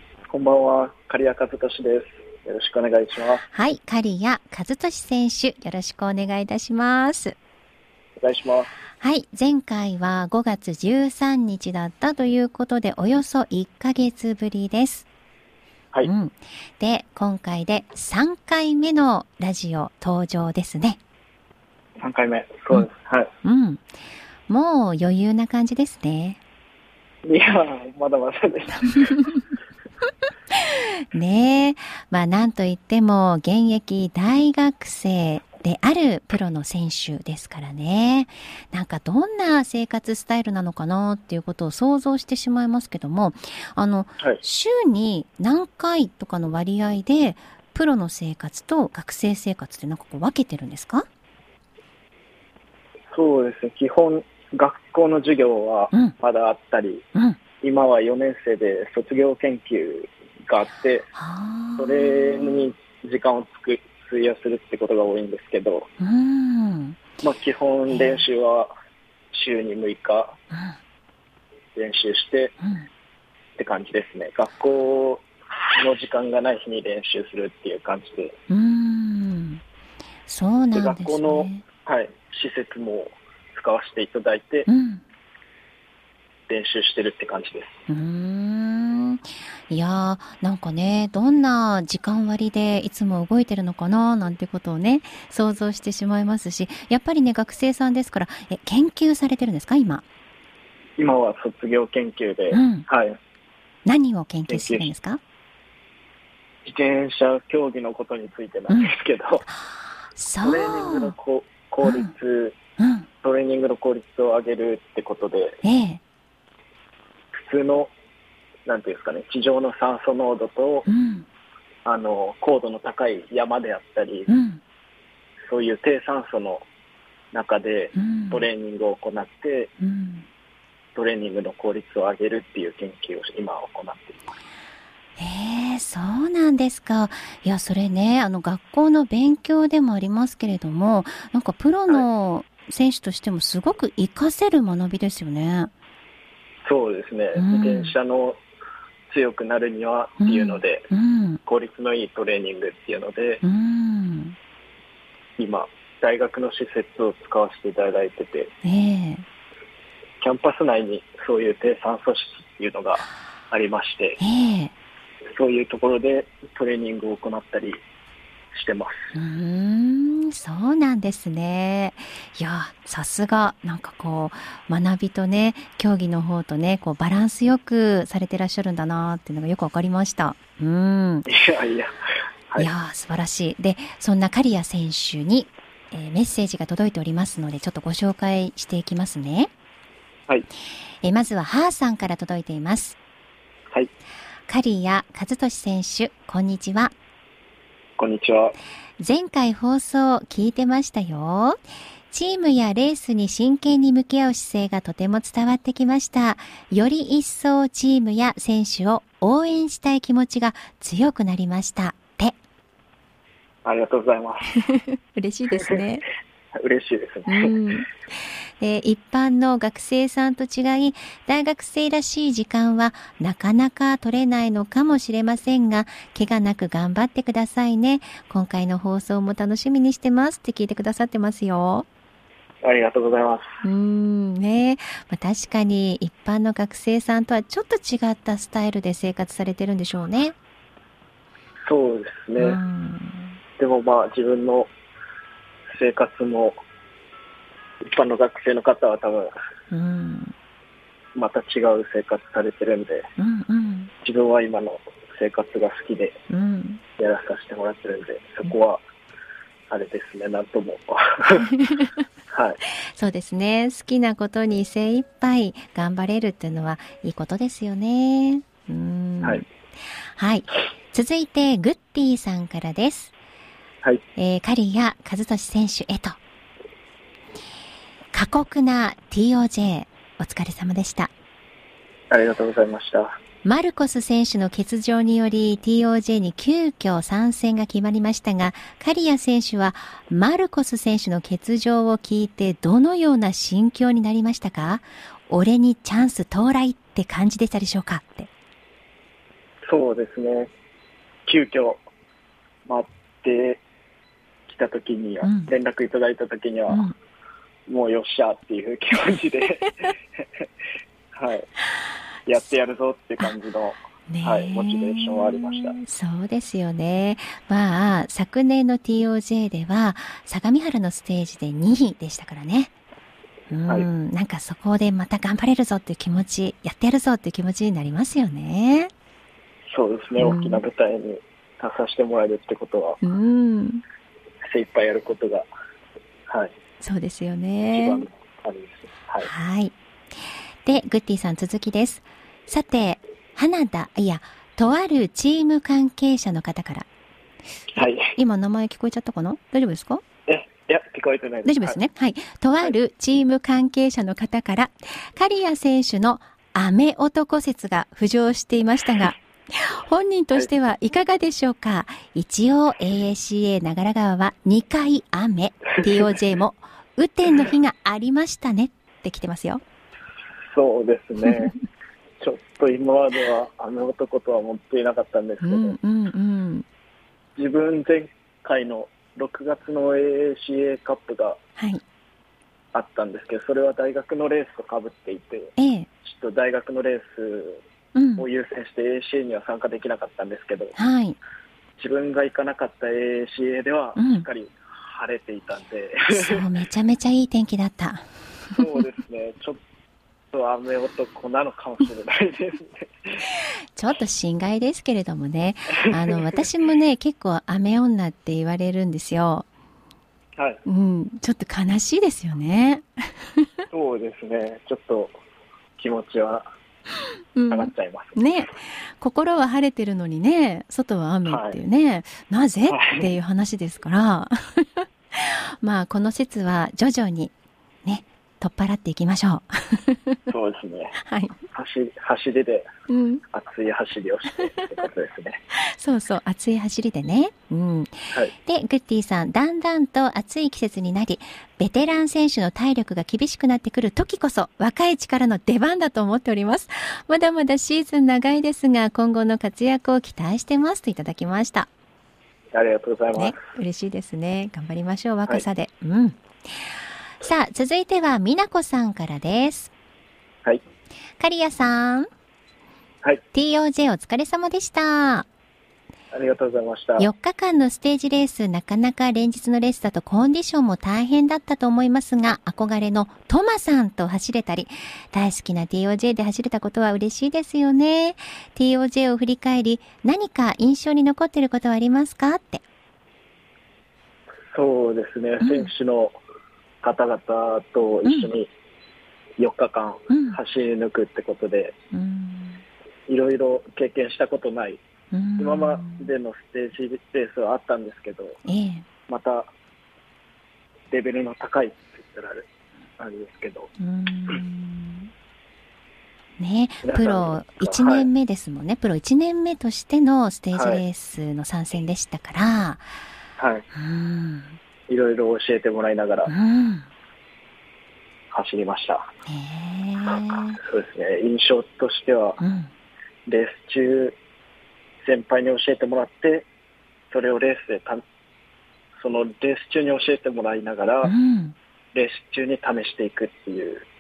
こんばんは、刈谷和俊です。よろしくお願いします。はい、刈谷和俊選手、よろしくお願いいたします。お願いします。はい、前回は5月13日だったということで、およそ1ヶ月ぶりです。はいうん。で、今回で3回目のラジオ登場ですね。 3回目。そうです。うん。もう余裕な感じですね。はい。いやー、まだまだです。ねえ。まあ、なんといっても、現役大学生であるプロの選手ですからね。なんか、どんな生活スタイルなのかなっていうことを想像してしまいますけども、あの、はい。週に何回とかの割合で、プロの生活と学生生活ってなんかこう分けてるんですかそうですね。基本、学校の授業はうん、まだあったり、うん。今は4年生で卒業研究があって、あーそれに時間をつく費やするってことが多いんですけど、うん。うんまあ、基本練習は週に6日練習してうんって感じですね。学校の時間がない日に練習するっていう感じで。うーんそうなんですね。で学校のはい、施設も使わせていただいてう、ん。練習してるって感じでうす。ーん。いやー、なんかね、どんな時間割でいつも動いてるのかななんてことをね、想像してしまいますし、やっぱりね、学生さんですから、え、研究されてるんですか、今。今は卒業研究で、うん。はい、何を研究してるんですか自転車競技のことについてなんですけど、そトレーニングのう。こ効率、うん。トレーニングの効率を上げるってことで、ええ。普通の、なんていうんですかね、地上の酸素濃度と、うん。あの、高度の高い山であったりう、ん。そういう低酸素の中でうん。トレーニングを行って、うん。トレーニングの効率を上げるっていう研究を今行っています。ええ、そうなんですか。いや、それね、あの、学校の勉強でもありますけれども、なんかプロの選手としてもすごく活かせる学びですよね。そうですね、うん自転車の強くなるにはっていうので、うん。効率のいいトレーニングっていうので、うん。今、大学の施設を使わせていただいてて、ええキャンパス内にそういう低酸素室っていうのがありまして、ええそういうところでトレーニングを行ったりしてます。うーん、そうなんですね。いや、さすが、なんかこう、学びとね、競技の方とね、こう、バランスよくされてらっしゃるんだなっていうのがよくわかりました。うん。、いやいや、はいいやー素晴らしい。で、そんな刈谷選手に、えーメッセージが届いておりますので、ちょっとご紹介していきますね。はい。えーまずは、ハーさんから届いています。はい、刈谷和俊選手、こんにちは。こんにちは。前回放送聞いてましたよ。チームやレースに真剣に向き合う姿勢がとても伝わってきました。より一層チームや選手を応援したい気持ちが強くなりました。って。ありがとうございます。嬉しいですね。嬉しいですうね。んえー一般の学生さんと違い、大学生らしい時間はなかなか取れないのかもしれませんが、怪我なく頑張ってくださいね。今回の放送も楽しみにしてますって聞いてくださってますよ。ありがとうございます。うん、ねまあ、確かに一般の学生さんとはちょっと違ったスタイルで生活されてるんでしょうね。そうですね。うん、でもまあ自分の生活も一般の学生の方は多分うん、また違う生活されてるんでうん、うん、自分は今の生活が好きでうん。やらさせてもらってるんでそこはあれですねなん ともはいそうですね。好きなことに精一杯頑張れるっていうのはいいことですよね。うーん。はい。はい。続いて、グッディさんからです。はい。えー、刈谷和俊選手へと。過酷な TOJ、お疲れ様でした。ありがとうございましたマルコス選手の欠場により TOJ に急遽参戦が決まりましたが、カリア選手はマルコス選手の欠場を聞いてどのような心境になりましたか俺にチャンス到来って感じでしたでしょうかって。そうですね、急遽待ってきたときには、うん連絡いただいたときには、うん。もうよっしゃっていう気持 ちで、はい、やってやるぞっていう感じの、ねえはいモチベーションはありましたそうですよね。まあ、昨年の TOJ では、相模原のステージで2位でしたからね。うん、はいなんかそこでまた頑張れるぞっていう気持ち、やってやるぞっていう気持ちになりますよね。そうですね、うん大きな舞台に立たさせてもらえるってことは、うん、精一杯やることが、はい、そうですよ一ね。番のあれですね。はいはい。で、グッディさん続きです。さて、花田、いや、とあるチーム関係者の方から、はい。今名前聞こえちゃったかな大丈夫ですかえ、いや、聞こえてない 大丈夫ですね。はい。とあるチーム関係者の方から、刈谷選手の雨男説が浮上していましたが、本人としてはいかがでしょうか一応 AACA 長良川は2回雨、DOJ も雨天の日がありましたねって来てますよ。そうですね。 ちょっと今までは雨男とは思っていなかったんですうけど、んうんうん。自分前回の6月の AACA カップがはい。あったんですけど、それは大学のレースとかぶっていて、ちええ。ょっと大学のレースうん。を優先して AACA には参加できなかったんですけど、はい。自分が行かなかった AACA ではうんしっかり晴れていたんで、 そう、めちゃめちゃいい天気だった。そうですね、ちょっと雨男なのかもしれない ですね。ちょっと心外ですけれどもね。あの、私も ね、結構雨女って言われるんですよ。はい、うん、ちょっと悲しいですよね。そうですね、ちょっと気持ちはう上がっん、ちゃいます。ね、心は晴れてるのにね、外は雨っていうね、なぜはいっていう話ですから、 まあ、この説は徐々にね、取っ払っていきましょう。 そうですね。はい。走り走りでうん。熱い走りをしてってことですね。そうそう、暑い走りでね。うん。はいで、グッディさん、だんだんと暑い季節になり、ベテラン選手の体力が厳しくなってくる時こそ、若い力の出番だと思っております。まだまだシーズン長いですが、今後の活躍を期待してますといただきました。ありがとうございます。ね、嬉しいですね。頑張りましょう、若さで。うん。さあ、続いては、美奈子さんからです。はい。刈谷さん。はい。 TOJ お疲れ様でした。ありがとうございました。 4日間のステージレース、なかなか連日のレースだとコンディションも大変だったと思いますが、憧れのトマさんと走れたり、大好きな TOJ で走れたことは嬉しいですよね。TOJ を振り返り、何か印象に残っていることはありますかって。そうですね、うん選手の方々と一緒に4日間うん。走り抜くってことで、うんいろいろ経験したことない、うん今までのステージレースはあったんですけど、ええ。またレベルの高いって言ったらあれあれですけど、うんね皆、さんプロ1年目ですもんね、プロ1年目としてのステージレースの参戦でしたから、はうんい、いろいろ教えてもらいながらうん走りました。ねそうですね、印象としてはえ。、うん。レース中、先輩に教えてもらって、それをレースでた、そのレース中に教えてもらいながら、うん。レース中に試していくっていう、